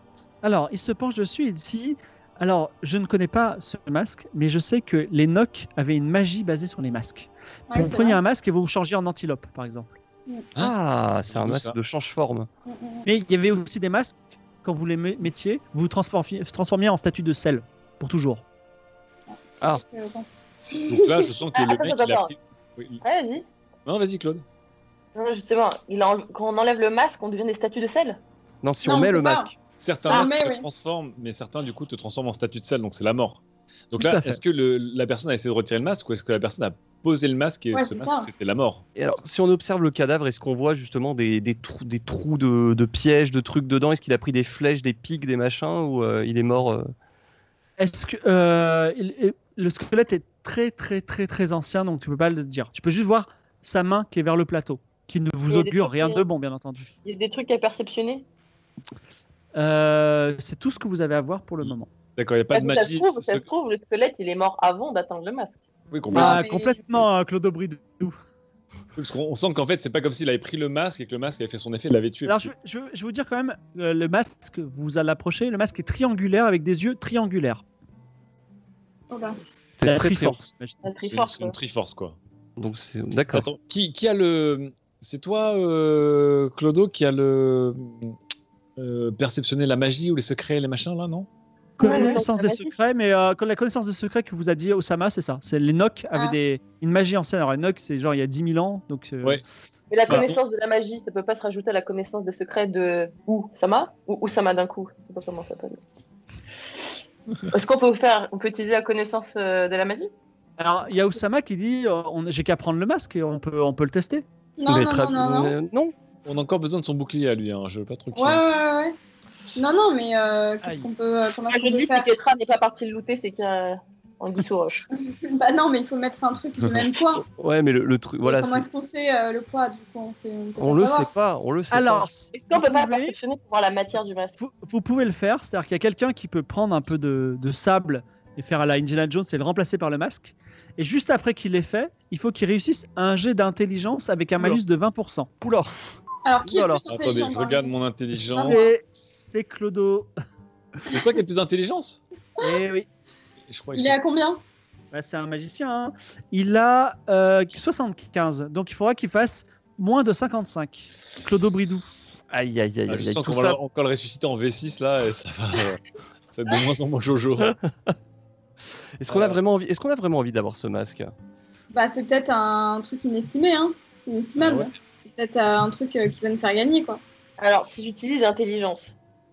Alors, il se penche dessus et dit Alors, je ne connais pas ce masque, mais je sais que les Nocs avaient une magie basée sur les masques. Ouais, vous c'est preniez vrai. un masque et vous vous changez en antilope, par exemple. Ah, c'est un D'où masque ça de change-forme. Mm, mm. Mais il y avait aussi des masques, quand vous les me- mettiez, vous vous transformiez, vous transformiez en statue de sel, pour toujours. Ah. Euh, bon. Donc là, je sens que Ah, le attends, mec, attends, il a attends. pris- Oui. Ouais, vas-y. Non, vas-y, Claude. Non, justement, il enle- quand on enlève le masque, on devient des statues de sel. Non, si Non, on met c'est le pas- masque. Certains Ah, masques mais te oui. transforment, mais certains du coup te transforment en statut de sel, donc c'est la mort. Donc Tout là, à fait. est-ce que le- la personne a essayé de retirer le masque ou est-ce que la personne a posé le masque et Ouais, ce c'est masque ça. c'était la mort Et alors, si on observe le cadavre, est-ce qu'on voit justement des, des trous, des trous de, de pièges, de trucs dedans Est-ce qu'il a pris des flèches, des pics, des machins Ou euh, il est mort euh Est-ce que euh, il- il- le squelette est très très très très ancien, donc tu peux pas le dire. Tu peux juste voir sa main qui est vers le plateau, qui ne vous Et les augure trucs rien qui- de bon, bien entendu. Il y a des trucs à perceptionner. Euh, c'est tout ce que vous avez à voir pour le moment. D'accord, il n'y a pas Parce de que ça se magie. trouve, c'est ça se ce- trouve, le squelette, il est mort avant d'atteindre le masque. Oui, complètement. Ah, mais- complètement, hein, Claude Aubry. Parce qu'on- on sent qu'en fait, c'est pas comme s'il avait pris le masque et que le masque avait fait son effet, il l'avait tué. Alors, parce je, que- je, je vais vous dire quand même, euh, le masque, vous allez l'approcher, le masque est triangulaire avec des yeux triangulaires. Oh là. C'est La très, très Triforce, imaginez. C'est La une- Triforce. c'est une, triforce quoi. Donc, c'est... D'accord. Attends, qui, qui a le. C'est toi, euh, Clodo, qui a le. euh, perceptionné la magie ou les secrets, les machins là, non connaissance Ouais, des ouais, ouais. secrets, mais euh, la connaissance des secrets que vous a dit Osama, c'est ça. C'est les Nocs avaient Ah. des, une magie ancienne. Alors les Nocs, c'est genre il y a 10 000 ans, donc euh, Ouais. Mais la Voilà. connaissance de la magie, ça peut pas se rajouter à la connaissance des secrets de Oussama Ou Oussama d'un coup, je sais pas comment ça s'appelle. Est-ce qu'on peut faire, on peut utiliser la connaissance euh, de la magie Alors il y a Osama qui dit, euh, on- j'ai qu'à prendre le masque et on peut, on peut le tester. Non, Mais non, tra- non, non, non. euh, non. On a encore besoin de son bouclier à lui, hein, je veux pas trop Ouais, ouais, ouais. Non, non, mais euh, Aïe. qu'est-ce qu'on peut. euh, comment Moi, est-ce Ah, je qu'on peut dis si faire Ketra n'est pas parti le looter, c'est qu'il y a un guise aux roches. Bah non, mais il faut mettre un truc du même poids. Ouais, mais le, le truc. Voilà, comment c'est- est-ce qu'on sait euh, le poids du coup On, sait, on, peut on pas le sait savoir. pas. On le sait Alors Est-ce qu'on peut pas pouvez- perceptionner pour voir la matière du masque vous, vous pouvez le faire, c'est-à-dire qu'il y a quelqu'un qui peut prendre un peu de, de sable et faire à la Indiana Jones et le remplacer par le masque. Et juste après qu'il l'ait fait, il faut qu'il réussisse un jet d'intelligence avec un Oula. malus de 20%. Oula, Alors, qui est Oula, le alors, plus intelligent Attendez, je dans le regarde monde mon intelligence. C'est- C'est Clodo. Ah. C'est toi qui as le plus d'intelligence Eh oui, Je crois que Il est à combien Bah, c'est un magicien. hein. Il a euh, 75, donc il faudra qu'il fasse moins de 55. Clodo Bridou. aïe aïe aïe, Ah, aïe, je aïe. sens tout qu'on ça va encore le ressusciter en V6 là, et ça va, euh, ça va être de moins en moins jojo. Est-ce Euh. qu'on a vraiment envie Est-ce qu'on a vraiment envie d'avoir ce masque Bah, c'est peut-être un truc inestimé, hein. Inestimable. Ah ouais. C'est peut-être euh, un truc euh, qui va nous faire gagner, quoi. Alors, si j'utilise intelligence,